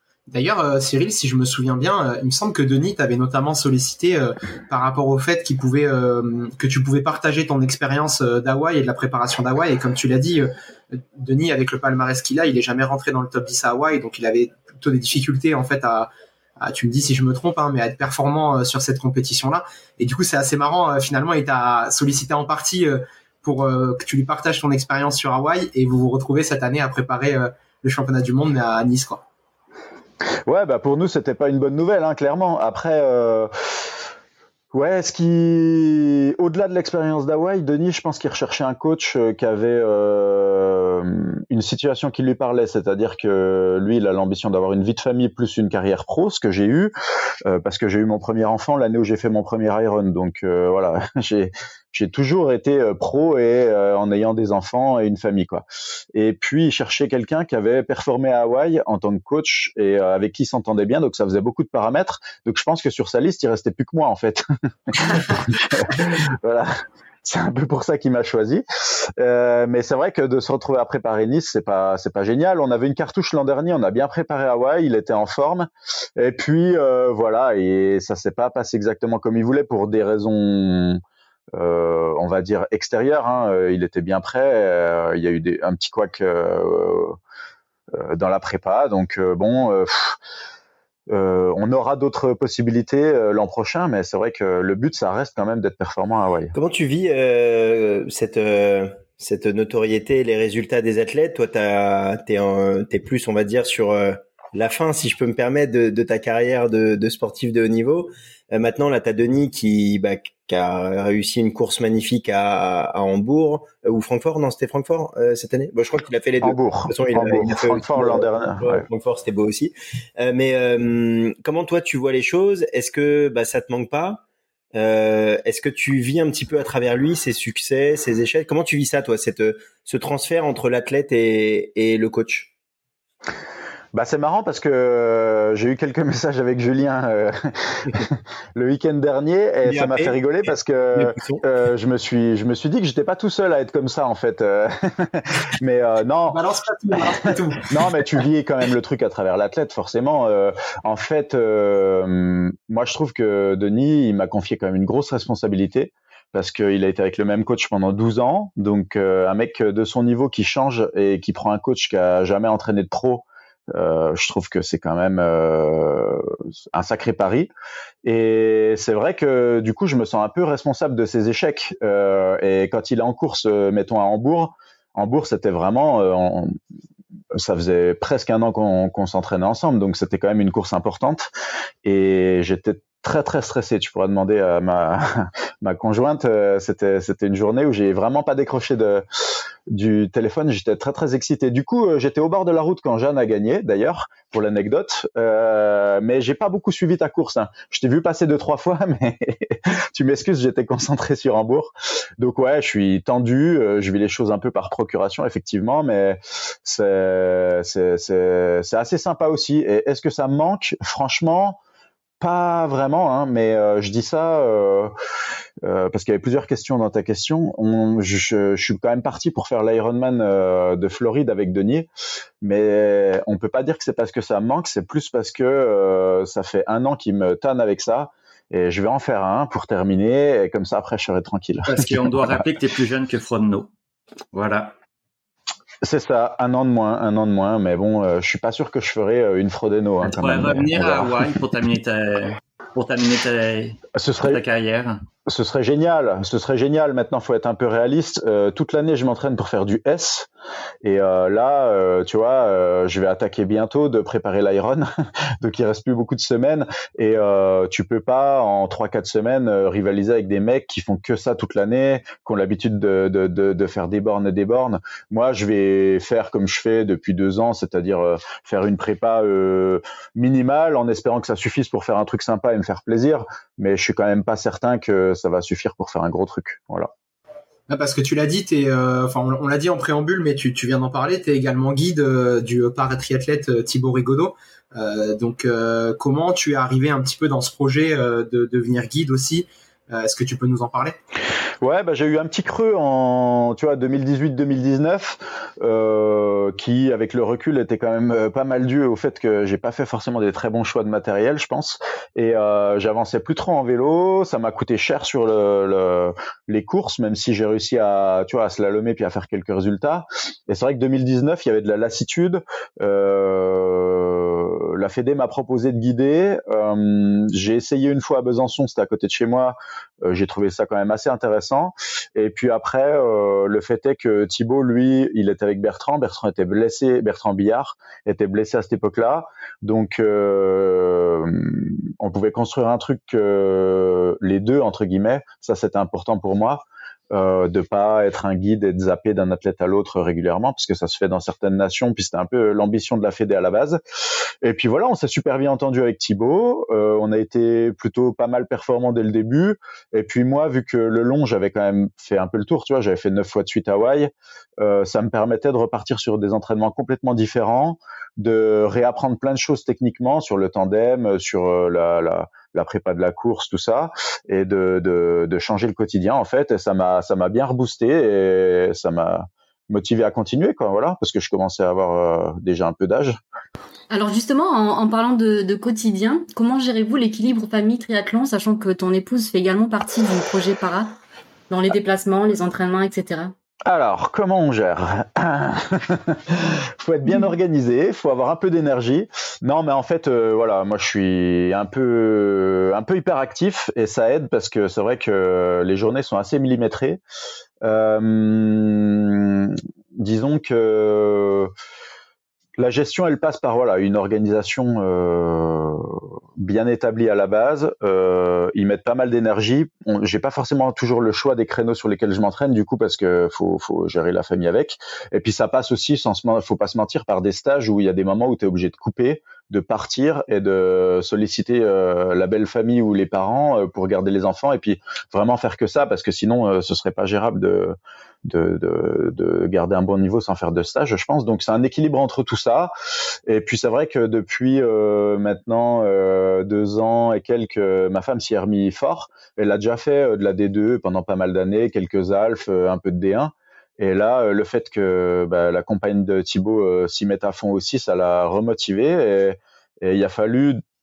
D'ailleurs, euh, Cyril, si je me souviens bien, euh, il me semble que Denis t'avait notamment sollicité euh, par rapport au fait qu'il pouvait, que tu pouvais partager ton expérience d'Hawaï et de la préparation d'Hawaï. Et comme tu l'as dit, Denis, avec le palmarès qu'il a, il est jamais rentré dans le top 10 à Hawaï, donc il avait plutôt des difficultés en fait à, tu me dis si je me trompe, hein, mais à être performant sur cette compétition-là. Et du coup, c'est assez marrant. finalement, il t'a sollicité en partie pour que tu lui partages ton expérience sur Hawaï et vous vous retrouvez cette année à préparer le championnat du monde mais à Nice, quoi. Ouais, bah pour nous, c'était pas une bonne nouvelle, hein, clairement. Après, euh, ouais, ce qui, au-delà de l'expérience d'Hawaï, Denis, je pense qu'il recherchait un coach euh, qui avait euh, une situation qui lui parlait, c'est-à-dire que lui, il a l'ambition d'avoir une vie de famille plus une carrière pro, ce que j'ai eu, parce que j'ai eu mon premier enfant. L'année où j'ai fait mon premier Iron, donc voilà, j'ai j'ai toujours été euh, pro et euh, en ayant des enfants et une famille quoi. Et puis chercher quelqu'un qui avait performé à Hawaï en tant que coach et euh, avec qui s'entendait bien, donc ça faisait beaucoup de paramètres. Donc je pense que sur sa liste il restait plus que moi en fait. voilà. C'est un peu pour ça qu'il m'a choisi. Euh, mais c'est vrai que de se retrouver à préparer Nice, c'est pas c'est pas génial. On avait une cartouche l'an dernier, on a bien préparé Hawaï, il était en forme. Et puis euh, voilà, et ça s'est pas passé exactement comme il voulait pour des raisons euh, on va dire extérieur. Hein, euh, il était bien prêt. Euh, il y a eu des, un petit couac dans la prépa. Donc bon. on aura d'autres possibilités l'an prochain, mais c'est vrai que le but, ça reste quand même d'être performant à Hawaï. Comment tu vis cette cette notoriété, les résultats des athlètes? Toi, t'es es plus, on va dire, sur la fin, si je peux me permettre, de, ta carrière de, de, sportif de haut niveau. maintenant, là, t'as Denis qui, bah, qui a réussi une course magnifique à, à Hambourg euh, ou Francfort. Non, c'était Francfort euh, cette année? Bon, je crois qu'il a fait les deux. Hambourg. De toute façon, il, Hambourg. il a fait Francfort l'an dernier. Ouais. Francfort, c'était beau aussi. Euh, mais euh, comment toi tu vois les choses? Est-ce que bah, ça te manque pas? Est-ce que tu vis un petit peu à travers lui ses succès, ses échecs? Comment tu vis ça, toi, cette, ce transfert entre l'athlète et, et le coach? Bah c'est marrant parce que euh, j'ai eu quelques messages avec Julien euh, le week-end dernier et ça m'a fait rigoler parce que euh, je me suis je me suis dit que j'étais pas tout seul à être comme ça en fait. mais non. Balance pas tout, balance pas tout. non mais tu vis quand même le truc à travers l'athlète forcément. en fait, moi je trouve que Denis il m'a confié quand même une grosse responsabilité parce qu'il a été avec le même coach pendant 12 ans. Donc un mec de son niveau qui change et qui prend un coach qui a jamais entraîné de pro euh, je trouve que c'est quand même euh, un sacré pari. Et c'est vrai que du coup, je me sens un peu responsable de ses échecs. Euh, et quand il est en course, mettons à Hambourg, Hambourg, c'était vraiment, ça faisait presque un an qu'on s'entraînait ensemble, donc c'était quand même une course importante. Et j'étais très très stressé. Tu pourras demander à ma ma conjointe. Euh, c'était c'était une journée où j'ai vraiment pas décroché de du téléphone. J'étais très très excité. Du coup, euh, j'étais au bord de la route quand Jeanne a gagné. D'ailleurs, pour l'anecdote, euh, mais j'ai pas beaucoup suivi ta course. Hein. Je t'ai vu passer deux trois fois, mais tu m'excuses, j'étais concentré sur Hambourg. Donc ouais, je suis tendu. Euh, je vis les choses un peu par procuration, effectivement, mais c'est c'est c'est assez sympa aussi. Et est-ce que ça me manque? Franchement pas vraiment, hein, mais euh, je dis ça euh, euh, parce qu'il y avait plusieurs questions dans ta question. On, je, je, suis quand même parti pour faire l'Ironman euh, de Floride avec Denis, mais on peut pas dire que c'est parce que ça me manque, c'est plus parce que euh, ça fait un an qu'il me tanne avec ça. Et je vais en faire un pour terminer, et comme ça après je serai tranquille. Parce qu'on doit rappeler que tu es plus jeune que Frodno. Voilà. C'est ça, un an de moins, un an de moins, mais bon, euh, je suis pas sûr que je ferai euh, une Frodeno. Hein, tu pourrais revenir à Hawaï pour terminer ta, pour terminer ta, ce serait, ta carrière. Ce serait génial, ce serait génial. Maintenant, faut être un peu réaliste. Euh, toute l'année, je m'entraîne pour faire du S. Et euh, là, euh, tu vois, euh, je vais attaquer bientôt de préparer l'Iron. Donc, il reste plus beaucoup de semaines. Et euh, tu peux pas, en 3-4 semaines, rivaliser avec des mecs qui font que ça toute l'année, qui ont l'habitude de, de, de, de, faire des bornes et des bornes. Moi, je vais faire comme je fais depuis deux ans, c'est-à-dire faire une prépa minimale en espérant que ça suffise pour faire un truc sympa et me faire plaisir. Mais je suis quand même pas certain que ça va suffire pour faire un gros truc. Voilà. Ah, parce que tu l'as dit, euh, on, l'a dit en préambule, mais tu, viens d'en parler. Tu es également guide euh, du paratriathlète euh, Thibaut Rigaudot. donc comment tu es arrivé un petit peu dans ce projet de devenir guide aussi Est-ce que tu peux nous en parler? Ouais, bah, j'ai eu un petit creux en, tu vois, 2018-2019, euh, qui, avec le recul, était quand même euh, pas mal dû au fait que j'ai pas fait forcément des très bons choix de matériel, je pense. Et euh, j'avançais plus trop en vélo, ça m'a coûté cher sur le, le, les courses, même si j'ai réussi à, tu vois, à slalomer puis à faire quelques résultats. Et c'est vrai que 2019, il y avait de la lassitude. Euh, la Fédé m'a proposé de guider. Euh, j'ai essayé une fois à Besançon, c'était à côté de chez moi. Euh, j'ai trouvé ça quand même assez intéressant et puis après, euh, le fait est que Thibaut, lui, il était avec Bertrand. Bertrand était blessé, Bertrand Billard était blessé à cette époque-là. Donc, on pouvait construire un truc les deux entre guillemets. Ça, c'était important pour moi euh, de pas être un guide et de zapper d'un athlète à l'autre régulièrement, parce que ça se fait dans certaines nations, puis c'était un peu l'ambition de la Fédé à la base. Et puis voilà, on s'est super bien entendu avec Thibaut, euh, on a été plutôt pas mal performant dès le début, et puis moi, vu que le long, j'avais quand même fait un peu le tour, tu vois, j'avais fait neuf fois de suite Hawaï, euh, ça me permettait de repartir sur des entraînements complètement différents, de réapprendre plein de choses techniquement sur le tandem, sur euh, la, la la prépa de la course, tout ça, et de, de, de changer le quotidien en fait. Ça m'a ça m'a bien reboosté et ça m'a motivé à continuer quoi. Voilà, parce que je commençais à avoir euh, déjà un peu d'âge. Alors justement, en, parlant de, de, quotidien, comment gérez-vous l'équilibre famille triathlon, sachant que ton épouse fait également partie du projet para dans les déplacements, les entraînements, etc. Alors, comment on gère? Faut être bien organisé, faut avoir un peu d'énergie. Non, mais en fait, euh, voilà, moi je suis un peu, un peu hyperactif et ça aide parce que c'est vrai que les journées sont assez millimétrées. Euh, disons que la gestion, elle passe par voilà une organisation euh, bien établie à la base. Euh, ils mettent pas mal d'énergie. J'ai pas forcément toujours le choix des créneaux sur lesquels je m'entraîne, du coup, parce que faut, faut gérer la famille avec. Et puis ça passe aussi, sans se, faut pas se mentir, par des stages où il y a des moments où tu es obligé de couper, de partir et de solliciter euh, la belle famille ou les parents euh, pour garder les enfants et puis vraiment faire que ça, parce que sinon euh, ce serait pas gérable de de, de, de, garder un bon niveau sans faire de stage, je pense. Donc c'est un équilibre entre tout ça. Et puis c'est vrai que depuis euh, maintenant euh, deux ans et quelques, ma femme s'y est remis fort. Elle a déjà fait euh, de la D2 pendant pas mal d'années, quelques alphes, un peu de D1. Et là, le fait que bah, la compagne de Thibaut s'y mette à fond aussi, ça l'a remotivé. Et, et il a fallu